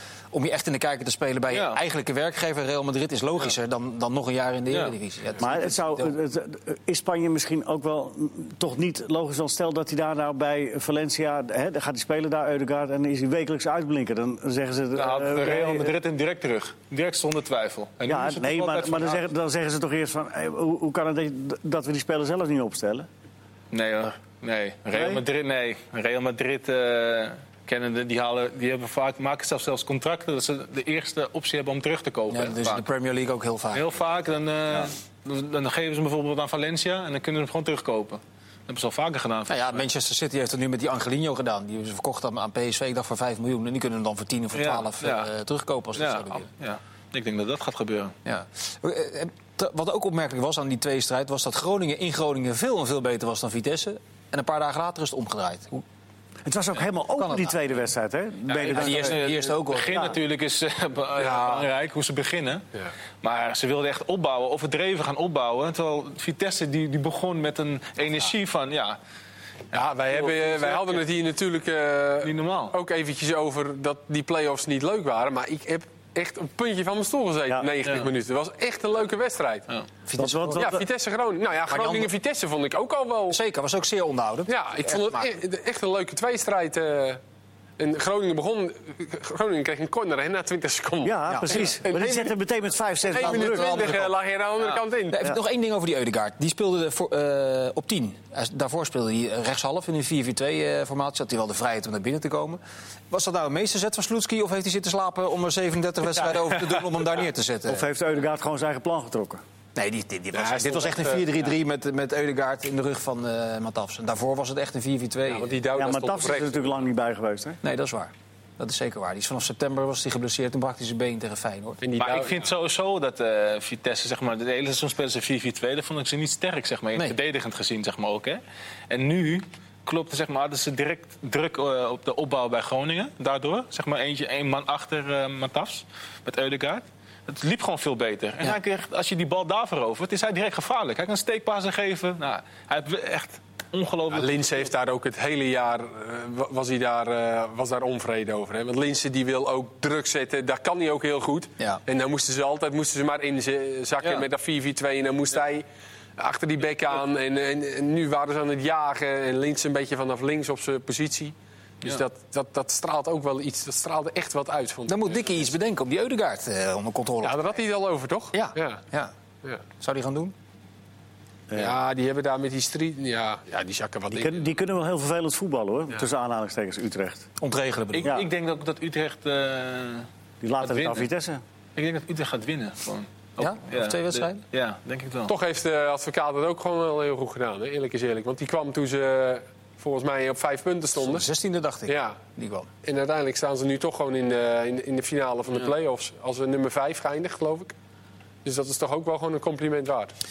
Om je echt in de kijker te spelen bij Ja. je eigenlijke werkgever Real Madrid... is logischer dan, dan nog een jaar in de eredivisie. Ja, het- eh, Maar het zou, het- het- is Spanje misschien ook wel mm, toch niet logisch? Want stel dat hij daar nou bij Valencia, hè, dan gaat hij spelen daar, Eudegaard... en dan is hij wekelijks uitblinken. Dan zeggen ze... Dan haalt eh, Real eh, Madrid hem direct terug. Direct zonder twijfel. En nu Ja, is het nee, toch maar, altijd maar dan, van, zeggen, dan zeggen ze toch eerst van... hé, hoe, hoe kan het dat je- dat we die spelers zelf niet opstellen? Nee hoor. Nee. Real Nee? Madrid, nee. Real Madrid eh, kennen de, die, halen, die hebben vaak, maken zelfs, zelfs contracten dat ze de eerste optie hebben om terug te kopen. ja, hè, dat is in vaak. de Premier League ook heel vaak. Heel vaak dan, eh, dan, dan geven ze hem bijvoorbeeld aan Valencia en dan kunnen ze hem gewoon terugkopen. Dat hebben ze al vaker gedaan. Nou ja, Manchester City heeft het nu met die Angelino gedaan. Die hebben ze verkocht aan aan PSV, ik dacht voor 5 miljoen. En die kunnen hem dan voor 10 of voor Ja, 12 eh, ja. terugkopen als ze Ja, dat zouden ab- willen. ja. Ik denk dat dat gaat gebeuren. Ja. Eh, eh, te- Wat ook opmerkelijk was aan die tweestrijd... was dat Groningen in Groningen veel en veel beter was dan Vitesse. En een paar dagen later is het omgedraaid. Hoe- Het was ook helemaal open, het die nou? tweede wedstrijd, hè? Mede ja, dan- die eerste- die eerste ook wel. Het begin Ja. natuurlijk is eh, be- ja, belangrijk, hoe ze beginnen. Maar ze wilden echt opbouwen, overdreven gaan opbouwen. Terwijl Vitesse die, die begon met een energie van... Ja, Ja, wij, hebben, eh, wij hadden het hier natuurlijk eh, Niet normaal. ook eventjes over dat die play-offs niet leuk waren. Maar ik heb echt een puntje van mijn stoel gezeten, Ja. 90 Ja. minuten. Het was echt een leuke wedstrijd. Ja, Want- Vitesse want- want- Vitesse-Groningen. Nou ja, andere- Groningen-Vitesse vond ik ook al wel... Zeker, was ook zeer onderhoudend. Ja, ik vond het maar- e- echt een leuke tweestrijd. eh. en Groningen begon... Groningen kreeg een corner hè, na 20 seconden. ja, precies. En Maar die één zetten meteen met 5, 6 1 aan minuut druk. 20 eh, lag hij aan de andere kant in. Ja, even Nog één ding over die Eudegaard. Die speelde voor, eh, op 10. Hij- Daarvoor speelde hij eh, rechtshalf in een 4-4-2-formatie. Had hij wel de vrijheid om naar binnen te komen. Was dat nou een meesterzet van Sloetski? Of heeft hij zitten slapen om er 37 wedstrijden over te doen om hem daar neer te zetten? Of heeft Eudegaard gewoon zijn eigen plan getrokken? nee, die, die, die was, hij dit was echt eh, een 4-3-3 met, met Eudegaard in de rug van eh Matafs. En daarvoor was het echt een 4-4-2. Ja, want die Douda Ja, maar Tafs is stond er oprecht. natuurlijk lang niet bij geweest, hè? Nee, dat is waar. Dat is zeker waar. Die is vanaf september was hij geblesseerd. Toen brak hij zijn been tegen Feyenoord. En die Maar Douda- ik vind sowieso dat eh, Vitesse, zeg maar, de hele seizoen spelen ze 4-4-2. Dat vond ik ze niet sterk, zeg maar, in Nee. verdedigend gezien, zeg maar ook. Hè. En nu klopte, zeg maar, hadden ze direct druk eh, op de opbouw bij Groningen. Daardoor, zeg maar, eentje, één man achter eh Matafs met Eudegaard. Het liep gewoon veel beter. En hij kreeg, als je die bal daar verovert, is hij direct gevaarlijk. Hij kan steekpasen geven. Nou, hij heeft echt Ja, ongelooflijk... Linse heeft daar ook het hele jaar eh, wa- was, hij daar, eh, was daar onvrede over. Hè? Want Linse die wil ook druk zetten, daar kan hij ook heel goed. Ja. En dan moesten ze altijd moesten ze maar inzakken Ja. met dat 4-4-2. En dan moest hij achter die bek aan. En, en, en nu waren ze aan het jagen. En Linse een beetje vanaf links op zijn positie. Dus Ja. dat, dat, dat straalt ook wel iets. Dat straalde echt wat uit. Vond Dan ik. moet Dikkie iets bedenken om die Eudegaard eh, onder controle te Ja, daar had hij het al over, toch? Ja. ja. Ja. ja. Zou die gaan doen? Ja, die hebben daar met die street... Ja, ja die zakken wat Die, in. kunnen- die kunnen wel heel vervelend voetballen, hoor. Tussen aanhalingstekens Utrecht. Ontregelen bedoel Ik, ik. Ja. ik denk ook dat Utrecht... eh, Die laten het winnen. aan Vitesse. ik denk dat Utrecht gaat winnen. Gewoon. Ja? Ook- Over twee de- wedstrijden? ja, denk ik wel. Toch heeft de advocaat het ook gewoon wel heel goed gedaan, hè? eerlijk is eerlijk. Want die kwam toen ze volgens mij op vijf punten stonden. De 16e dacht ik. Ja, Die kwam. en uiteindelijk staan ze nu toch gewoon in de, in, in de finale van de play-offs. Als we nummer vijf geëindigd, geloof ik. Dus dat is toch ook wel gewoon een compliment waard.